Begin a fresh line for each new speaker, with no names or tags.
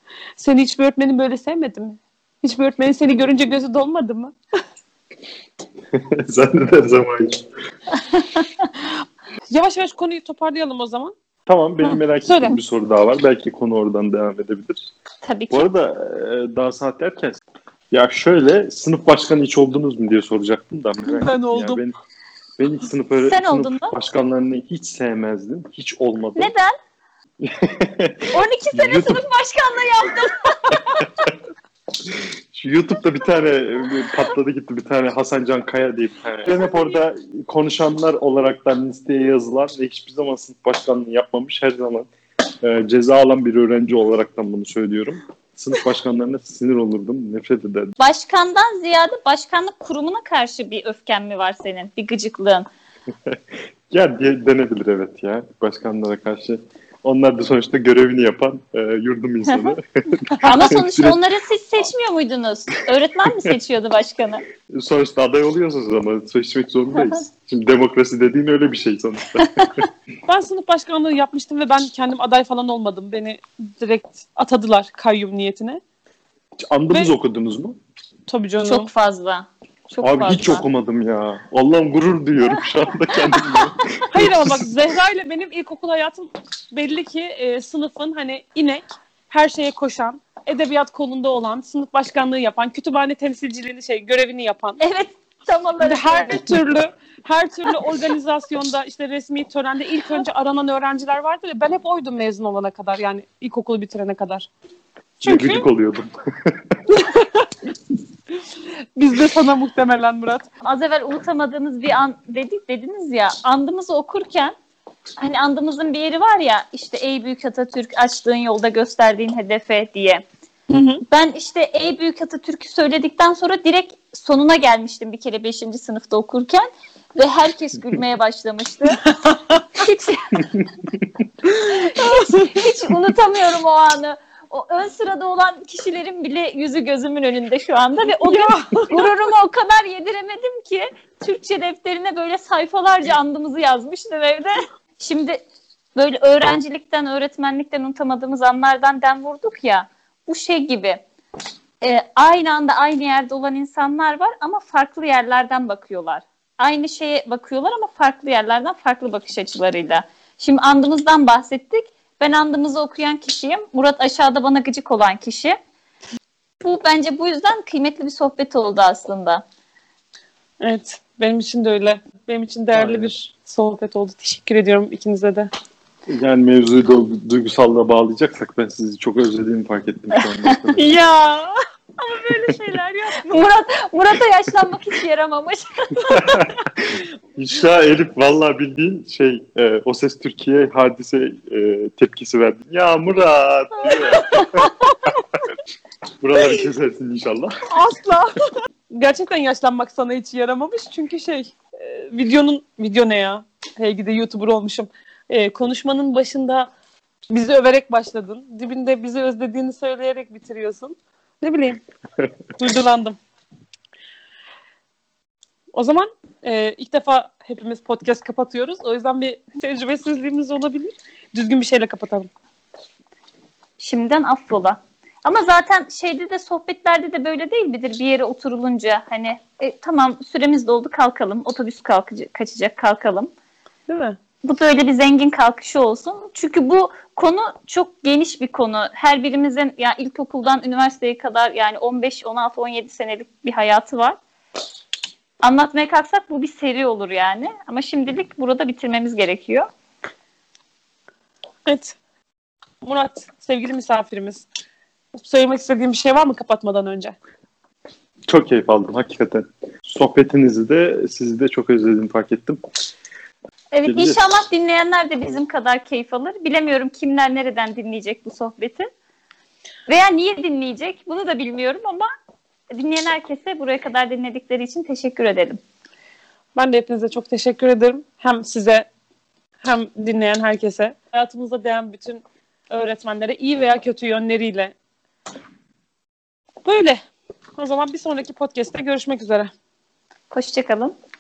Seni hiçbir öğretmenin böyle sevmedi mi? Hiçbir öğretmenin seni görünce gözü dolmadı mı?
Zanneder zaman.
Yavaş yavaş konuyu toparlayalım o zaman.
Tamam benim
Hı,
merak
söyle.
ettiğim bir soru daha var. Belki konu oradan devam edebilir.
Tabii ki.
Bu arada e, daha saat erken. Ya şöyle sınıf başkanı hiç oldunuz mu diye soracaktım da. merak
Ben oldum.
Ben, ben hiç sınıf, öğre-
Sen
sınıf
mu?
başkanlarını hiç sevmezdim. Hiç olmadı.
Neden? 12 sene
YouTube-
sınıf başkanlığı yaptın.
Şu YouTube'da bir tane patladı gitti bir tane Hasan Can Kaya diye bir tane. Ben hep orada konuşanlar olaraktan listeye yazılan ve hiçbir zaman sınıf başkanlığı yapmamış her zaman e, ceza alan bir öğrenci olaraktan bunu söylüyorum. Sınıf başkanlarına sinir olurdum, nefret ederdim.
Başkandan ziyade başkanlık kurumuna karşı bir öfken mi var senin? Bir gıcıklığın.
Ya denebilir evet ya başkanlara karşı. Onlar da sonuçta görevini yapan e, yurdum insanı.
Ama sonuçta onları siz seçmiyor muydunuz? Öğretmen mi seçiyordu başkanı?
sonuçta aday oluyorsunuz ama seçmek zorundayız. Şimdi demokrasi dediğin öyle bir şey sonuçta.
Ben sınıf başkanlığı yapmıştım ve ben kendim aday falan olmadım. Beni direkt atadılar kayyum niyetine.
Andımız
Ve-
okudunuz mu?
Tabii canım.
Çok fazla. Çok
Abi
fazla.
hiç okumadım ya. Allah'ım gurur duyuyorum şu anda kendimle.
Hayır ama bak Zehra ile benim ilkokul hayatım belli ki e, sınıfın hani inek, her şeye koşan, edebiyat kolunda olan, sınıf başkanlığı yapan, kütüphane temsilciliğini şey görevini yapan.
Evet tam olarak.
her
öyle.
türlü her türlü organizasyonda işte resmi törende ilk önce aranan öğrenciler vardı ve ben hep oydum mezun olana kadar yani ilkokulu bitirene kadar. Çünkü...
Gıcık oluyordum.
biz de sana muhtemelen Murat.
Az evvel unutamadığınız bir an dedik dediniz ya andımızı okurken hani andımızın bir yeri var ya işte ey büyük Atatürk açtığın yolda gösterdiğin hedefe diye.
Hı hı.
Ben işte ey büyük Atatürk'ü söyledikten sonra direkt sonuna gelmiştim bir kere 5. sınıfta okurken ve herkes gülmeye başlamıştı. hiç, hiç, hiç unutamıyorum o anı. O ön sırada olan kişilerin bile yüzü gözümün önünde şu anda ve o gün gururumu o kadar yediremedim ki Türkçe defterine böyle sayfalarca andımızı yazmıştım evde. Şimdi böyle öğrencilikten, öğretmenlikten unutamadığımız anlardan dem vurduk ya. Bu şey gibi. E, aynı anda aynı yerde olan insanlar var ama farklı yerlerden bakıyorlar. Aynı şeye bakıyorlar ama farklı yerlerden farklı bakış açılarıyla. Şimdi andımızdan bahsettik. Ben andımızı okuyan kişiyim. Murat aşağıda bana gıcık olan kişi. Bu bence bu yüzden kıymetli bir sohbet oldu aslında.
Evet. Benim için de öyle. Benim için değerli
Aynen.
bir sohbet oldu. Teşekkür ediyorum ikinize de.
Yani mevzuyu da duygusallığa bağlayacaksak ben sizi çok özlediğimi fark ettim şu anda.
ya ama böyle şeyler yapma.
Murat Murat'a yaşlanmak hiç yaramamış.
İşra Elif vallahi bildiğin şey e, o ses Türkiye hadise e, tepkisi verdi. Ya Murat diyor. Buraları kesersin inşallah.
Asla. Gerçekten yaşlanmak sana hiç yaramamış. Çünkü şey e, videonun video ne ya? Hey gide YouTuber olmuşum. E, konuşmanın başında bizi överek başladın. Dibinde bizi özlediğini söyleyerek bitiriyorsun. Ne bileyim. Duygulandım. O zaman e, ilk defa hepimiz podcast kapatıyoruz. O yüzden bir tecrübesizliğimiz olabilir. Düzgün bir şeyle kapatalım.
Şimdiden affola. Ama zaten şeyde de sohbetlerde de böyle değil midir? Bir yere oturulunca hani e, tamam süremiz doldu kalkalım. Otobüs kalkacak, kaçacak kalkalım.
Değil mi?
Bu böyle bir zengin kalkışı olsun. Çünkü bu konu çok geniş bir konu. Her birimizin ya ilkokuldan üniversiteye kadar yani 15, 16, 17 senelik bir hayatı var. Anlatmaya kalksak bu bir seri olur yani. Ama şimdilik burada bitirmemiz gerekiyor.
Evet. Murat, sevgili misafirimiz. Söylemek istediğim bir şey var mı kapatmadan önce?
Çok keyif aldım hakikaten. Sohbetinizi de sizi de çok özlediğimi fark ettim.
Evet
Geleceğiz.
inşallah dinleyenler de bizim kadar keyif alır. Bilemiyorum kimler nereden dinleyecek bu sohbeti. Veya niye dinleyecek bunu da bilmiyorum ama dinleyen herkese buraya kadar dinledikleri için teşekkür edelim.
Ben de hepinize çok teşekkür ederim. Hem size hem dinleyen herkese. Hayatımızda değen bütün öğretmenlere iyi veya kötü yönleriyle. Böyle. O zaman bir sonraki podcast'te görüşmek üzere.
Hoşçakalın.